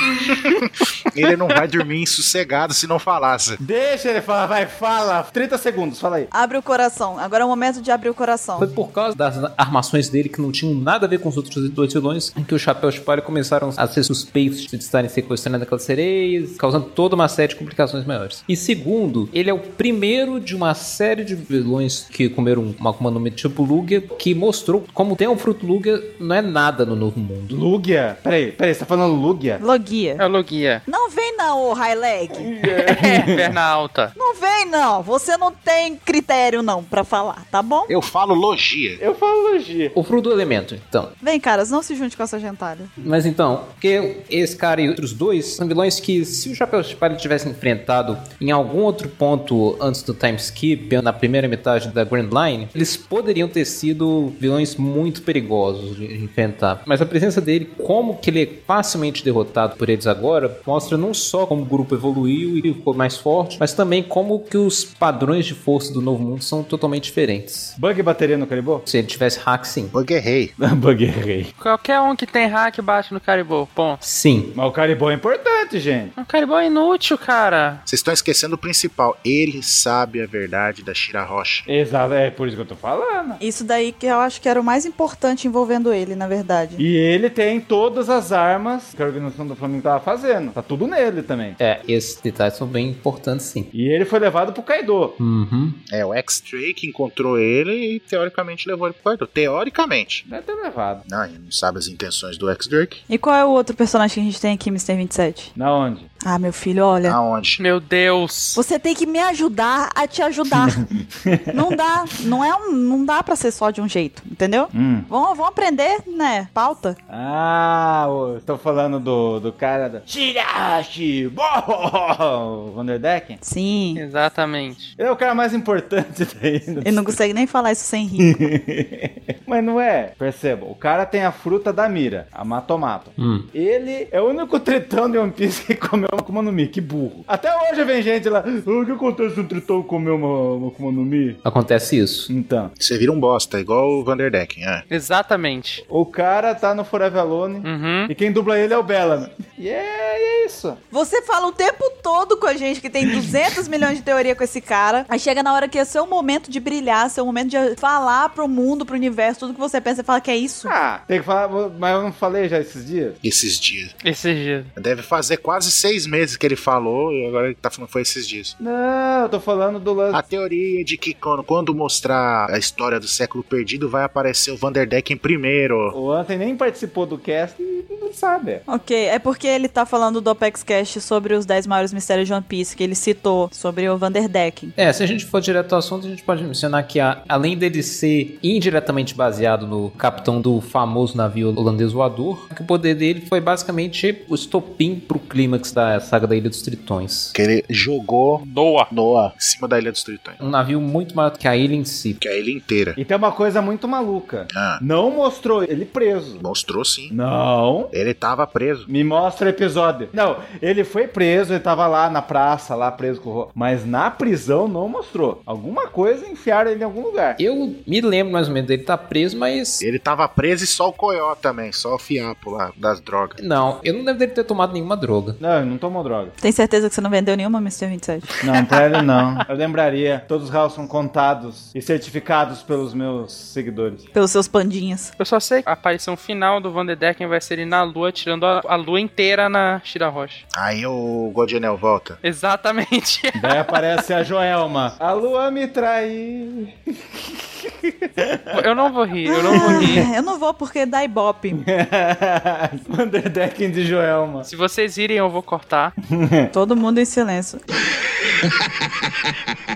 Ele não vai dormir sossegado se não falasse. Deixa ele falar, vai, fala. 30 segundos, fala aí. Abre o coração. Agora é o momento de abrir o coração. Foi por causa das armações dele que não tinham nada a ver com os outros dois vilões que os chapéus de palha começaram a ser suspeitos de estarem sequestrando aquelas sereias, causando toda uma série de complicações maiores. E segundo, ele é o primeiro de uma série de vilões que comeram uma Akuma no Mi tipo Lugia, que mostrou como tem um fruto Lugia não é nada no novo mundo. Lugia? Peraí, peraí, você tá falando Lugia? Logia. É o Logia. Não vem não, ô Highleg. É, perna alta. Não vem não. Você não tem critério não pra falar, tá bom? Eu falo logia. Eu falo logia. O fruto do elemento, então. Vem, caras, não se junte com essa gentalha. Mas então, porque esse cara e outros dois são vilões que, se o Chapéu de Palha tivesse enfrentado em algum outro ponto antes do time skip, na primeira metade da Grand Line, eles poderiam ter sido vilões muito perigosos de enfrentar. Mas a presença dele, como que ele é facilmente derrotado por eles agora, mostra não só como o grupo evoluiu e ficou mais forte, mas também como que os padrões de força do novo mundo são totalmente diferentes. Bug bateria no Caribou? Se ele tivesse hack, sim. Eu errei. Bug errei. Qualquer um que tem hack bate no Caribou. Ponto. Sim. Mas o Caribou é importante, gente. O Caribou é inútil, cara. Vocês estão esquecendo o principal. Ele sabe a verdade da Shira Rocha. Exato, é por isso que eu tô falando. Isso daí que eu acho que era o mais importante envolvendo ele, na verdade. E ele tem todas as armas que a organização do Flamengo tava fazendo. Tá tudo nele também. É, esses detalhes são bem importantes, sim. E ele foi levado pro Kaido. Uhum. É o X-Tray que encontrou ele e teoricamente levou ele pro quarto. Teoricamente. Deve ter levado. Não, ele não sabe as intenções do X-Drake. E qual é o outro personagem que a gente tem aqui, Mr. 27? Na onde? Ah, meu filho, olha. Aonde? Meu Deus. Você tem que me ajudar a te ajudar. não dá, não é um, não dá para ser só de um jeito, entendeu? Hum. Vão, vão aprender, né? Pauta. Ah, o- tô falando do, do cara da. Shirashi! Bom! Vanderdecken? Sim. Exatamente. Ele é o cara mais importante daí. Ele não consegue nem falar isso sem rir. Mas não é. Perceba, o cara tem a fruta da mira, a matomato. Hum. Ele é o único tritão de One Piece que comeu uma Akuma no Mi, que burro. Até hoje vem gente lá, "Ah, o que acontece se um tritão comer uma, uma Akuma no Mi? Acontece isso. Então, Você vira um bosta, igual o Vanderdecken. É. Exatamente. o cara tá no Forever Alone Uhum. e quem dubla ele é o Bellamy. E é, é isso. Você fala o tempo todo com a gente que tem 200 milhões de teoria com esse cara. Aí chega na hora que é seu momento de brilhar, seu momento de falar pro mundo, pro universo, tudo que você pensa, você fala que é isso. Ah, tem que falar, mas eu não falei já esses dias? Esses dias. Esse dia. Deve fazer quase seis meses que ele falou e agora ele tá falando que foi esses dias. Não, eu tô falando do lance. A teoria de que quando, quando mostrar a história do século perdido vai aparecer o Vanderdecken primeiro. O Anthony nem participou do cast e não sabe. Ok, é porque ele tá falando do Apex Cash sobre os 10 maiores mistérios de One Piece que ele citou, sobre o Vanderdecken. É, se a gente for direto ao assunto, a gente pode mencionar que, a- além dele ser indiretamente baseado no capitão do famoso navio holandês voador, que o poder dele foi basicamente o estopim pro clímax da saga da Ilha dos Tritões. Que ele jogou Doa. Noah em cima da Ilha dos Tritões. Um navio muito maior que a ilha em si. Que é a ilha inteira. E tem uma coisa muito maluca. Ah, Não mostrou ele preso. mostrou sim. Não. Ele tava preso. Me mostra o episódio. Não, ele foi preso, ele tava lá na praça, lá preso com o Ro- Mas na prisão não mostrou. Alguma coisa enfiaram ele em algum lugar. Eu me lembro mais ou menos dele estar preso, mas. Ele tava preso e só o coió também, só o fiapo lá das drogas. Não, eu não lembro dele ter tomado nenhuma droga. Não, ele não tomou droga. Tem certeza que você não vendeu nenhuma, Mr. 27? Não, pra ele não. Eu lembraria. Todos os rounds são contados e certificados pelos meus seguidores. Pelos seus pandinhas. Eu só sei que a aparição final do Vanderdecken vai ser ele na lua, tirando a, a lua inteira na Shira Rocha. Aí o Godinel volta. Exatamente. Daí aparece a Joelma. A Lua me tá- traiu. Eu não vou rir, eu não vou rir. Ah, eu não vou porque dá ibope. Underdecking de Joelma. Se vocês irem, eu vou cortar. Todo mundo em silêncio.